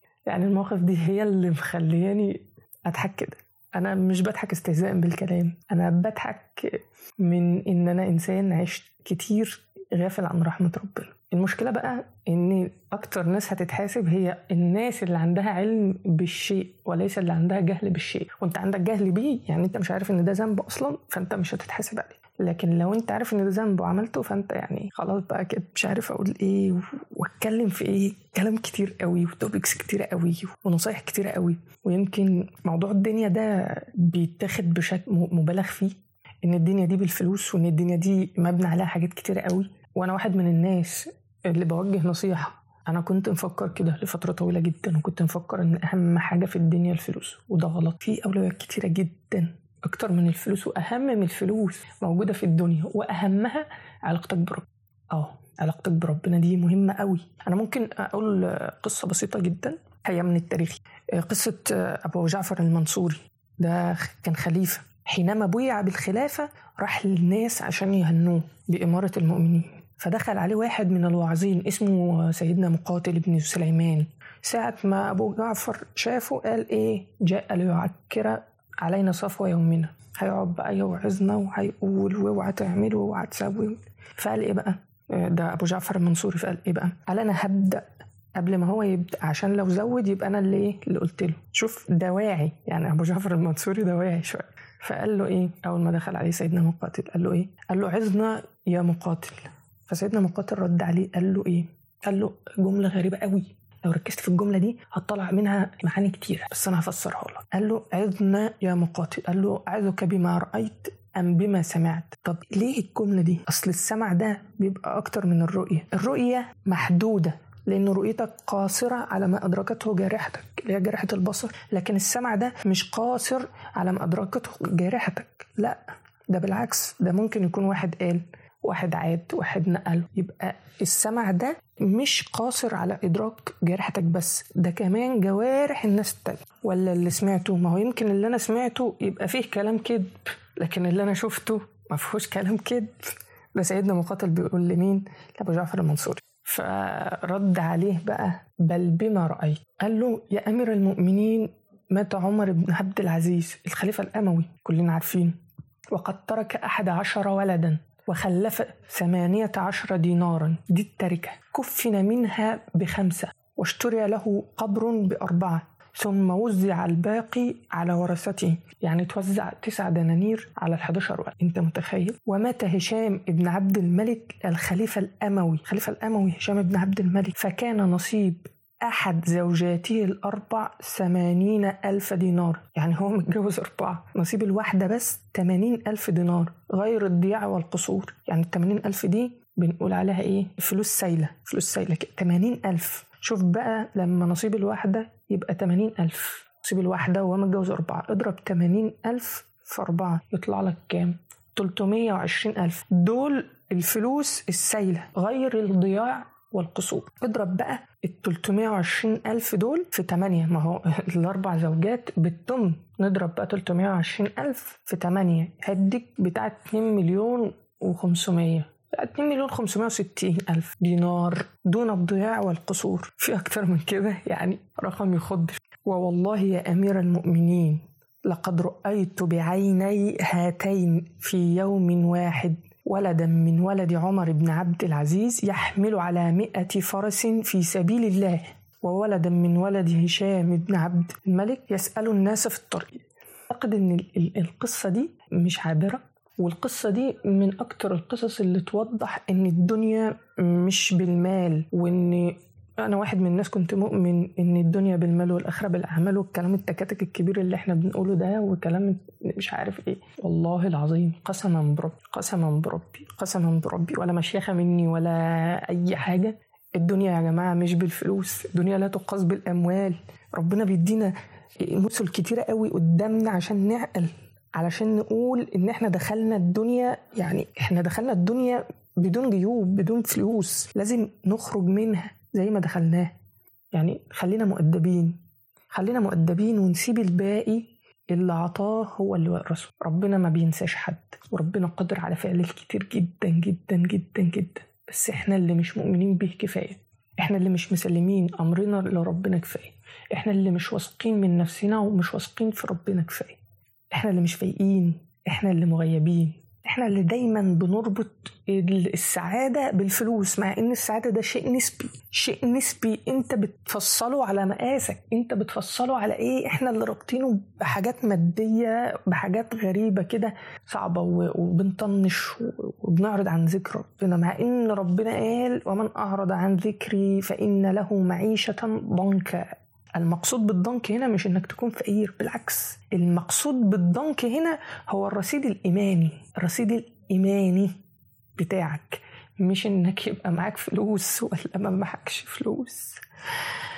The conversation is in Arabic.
يعني المواقف دي هي اللي مخلياني أضحك كده. أنا مش بضحك استهزاء بالكلام. أنا بضحك من إن أنا إنسان عشت كتير غافل عن رحمة ربنا. المشكلة بقى إن أكتر ناس هتتحاسب هي الناس اللي عندها علم بالشيء وليس اللي عندها جهل بالشيء. وأنت عندك جهل بيه يعني أنت مش عارف إن ده ذنب أصلا فأنت مش هتتحاسب عليه. لكن لو أنت عارف إن ده ذنب وعملته فأنت يعني خلاص بقى كده مش عارف أقول إيه وأتكلم في إيه. كلام كتير قوي وتوبكس كتير قوي ونصايح كتير قوي. ويمكن موضوع الدنيا ده بيتاخد بشكل مبالغ فيه. إن الدنيا دي بالفلوس وإن الدنيا دي مبني عليها حاجات كتير قوي. وأنا واحد من الناس اللي بوجه نصيحة. أنا كنت مفكر كده لفترة طويلة جدا وكنت مفكر إن أهم حاجة في الدنيا الفلوس وده غلط. في أولويات كتيرة جدا أكتر من الفلوس وأهم من الفلوس موجودة في الدنيا وأهمها علاقتك بربنا آه علاقتك بربنا. دي مهمة قوي أنا ممكن أقول قصة بسيطة جدا هي من التاريخ. قصة أبو جعفر المنصوري. ده كان خليفة. حينما بويع بالخلافة راح للناس عشان يهنوه بإمارة المؤمنين. فدخل عليه واحد من الواعظين اسمه سيدنا مقاتل بن سليمان. ساعة ما أبو جعفر شافه قال إيه؟ جاء ليعكر علينا صفوة يومنا. هيقعد بقى يوعظنا وهيقول واوعى تعملوا واوعى تسوي فقال إيه بقى؟ ده أبو جعفر المنصوري فقال إيه بقى؟ قال أنا هبدأ قبل ما هو يبدأ عشان لو زود يبقى أنا اللي إيه؟ اللي قلت له. شوف ده واعي. يعني أبو جعفر المنصوري ده واعي شوية. فقال له إيه؟ أول ما دخل عليه سيدنا مقاتل قال له إيه؟ قال له عظنا يا مقاتل. فسيدنا مقاتل رد عليه قال له إيه؟ قال له جملة غريبة قوي. لو ركزت في الجملة دي هتطلع منها معاني كتيرة بس أنا هفسرها لك. قال له عظنا يا مقاتل. قال له أعظك بما رأيت أم بما سمعت. طب ليه الجملة دي؟ أصل السمع ده بيبقى أكتر من الرؤية. الرؤية محدودة لأن رؤيتك قاصرة على ما أدركته جارحتك اللي هي جارحة البصر. لكن السمع ده مش قاصر على ما أدركته جارحتك. لا ده بالعكس ده ممكن يكون واحد قال. واحد عاد واحد نقل. يبقى السمع ده مش قاصر على إدراك جارحتك بس ده كمان جوارح الناس التانية. ولا اللي سمعته؟ ما هو يمكن اللي أنا سمعته يبقى فيه كلام كذب لكن اللي أنا شفته ما فيهوش كلام كذب. ده سيدنا مقاتل بيقول لمين؟ لأبو جعفر المنصوري. فرد عليه بقى بل بما رأيت. قال له يا أمير المؤمنين مات عمر بن عبد العزيز الخليفة الأموي. كلنا عارفين. وقد ترك أحد عشر ولدا. وخلف ثمانية عشر دينارا. دي التركة. كفن منها بخمسة واشتري له قبر بأربعة ثم وزع الباقي على ورثته. يعني توزع تسع دنانير على الحداشر ولد انت متخيل؟ ومات هشام ابن عبد الملك الخليفة الأموي. الخليفة الأموي هشام ابن عبد الملك. فكان نصيب أحد زوجاته الأربع ثمانين ألف دينار. يعني هو متجوز أربعة. نصيب الواحدة بس ثمانين ألف دينار. غير الضياع والقصور. يعني الثمانين ألف دي بنقول عليها إيه؟ فلوس سايلة. فلوس سايلة ثمانين ألف. شوف بقى لما نصيب الواحدة يبقى ثمانين ألف. نصيب الواحدة وهو متجوز أربعة. اضرب ثمانين ألف في أربعة. يطلع لك كام؟ 320 ألف. دول الفلوس السايلة. غير الضياع والقصور. اضرب بقى ال 320 ألف دول في 8 ما هو الأربع زوجات بالتم. نضرب بقى 320 ألف في 8 هديك بتاع 2 مليون و500 2 مليون 560 ألف دينار دون الضياع والقصور. في أكتر من كده؟ يعني رقم يخض ووالله يا أمير المؤمنين لقد رأيت بعيني هاتين في يوم واحد. ولدا من ولد عمر بن عبد العزيز يحمل على مئة فرس في سبيل الله وولدا من ولد هشام بن عبد الملك يسأل الناس في الطريق. أعتقد أن القصة دي مش عابرة والقصة دي من أكتر القصص اللي توضح إن الدنيا مش بالمال وإن أنا واحد من الناس كنت مؤمن إن الدنيا بالمال والآخرة بالأعمال والكلام التكاتك الكبير اللي إحنا بنقوله ده وكلام مش عارف إيه. والله العظيم قسما بربي قسما بربي قسما بربي. ولا مشيخة مني ولا أي حاجة. الدنيا يا جماعة مش بالفلوس الدنيا لا تقاس بالأموال. ربنا بيدينا مثل كتيرة قوي قدامنا عشان نعقل علشان نقول إن إحنا دخلنا الدنيا يعني إحنا دخلنا الدنيا بدون جيوب بدون فلوس. لازم نخرج منها. زي ما دخلناه. يعني خلينا مؤدبين. خلينا مؤدبين ونسيب الباقي اللي عطاه هو اللي ورثه ربنا ما بينساش حد وربنا قادر على فعل الكتير جدا جدا جدا جدا. بس إحنا اللي مش مؤمنين به كفاية. إحنا اللي مش مسلمين أمرنا لربنا كفاية. إحنا اللي مش واثقين من نفسنا ومش واثقين في ربنا كفاية. إحنا اللي مش فايقين. إحنا اللي مغيبين. إحنا اللي دايما بنربط السعادة بالفلوس مع إن السعادة ده شيء نسبي. شيء نسبي أنت بتفصله على مقاسك. أنت بتفصله على إيه؟ إحنا اللي رابطينه بحاجات مادية بحاجات غريبة كده صعبة وبنطنش وبنعرض عن ذكر ربنا. مع إن ربنا قال ومن أعرض عن ذكري فإن له معيشة ضنكا. المقصود بالضنك هنا مش إنك تكون فقير بالعكس. المقصود بالضنك هنا هو الرصيد الإيماني الرصيد الإيماني بتاعك. مش إنك يبقى معاك فلوس ولا ما معكش فلوس.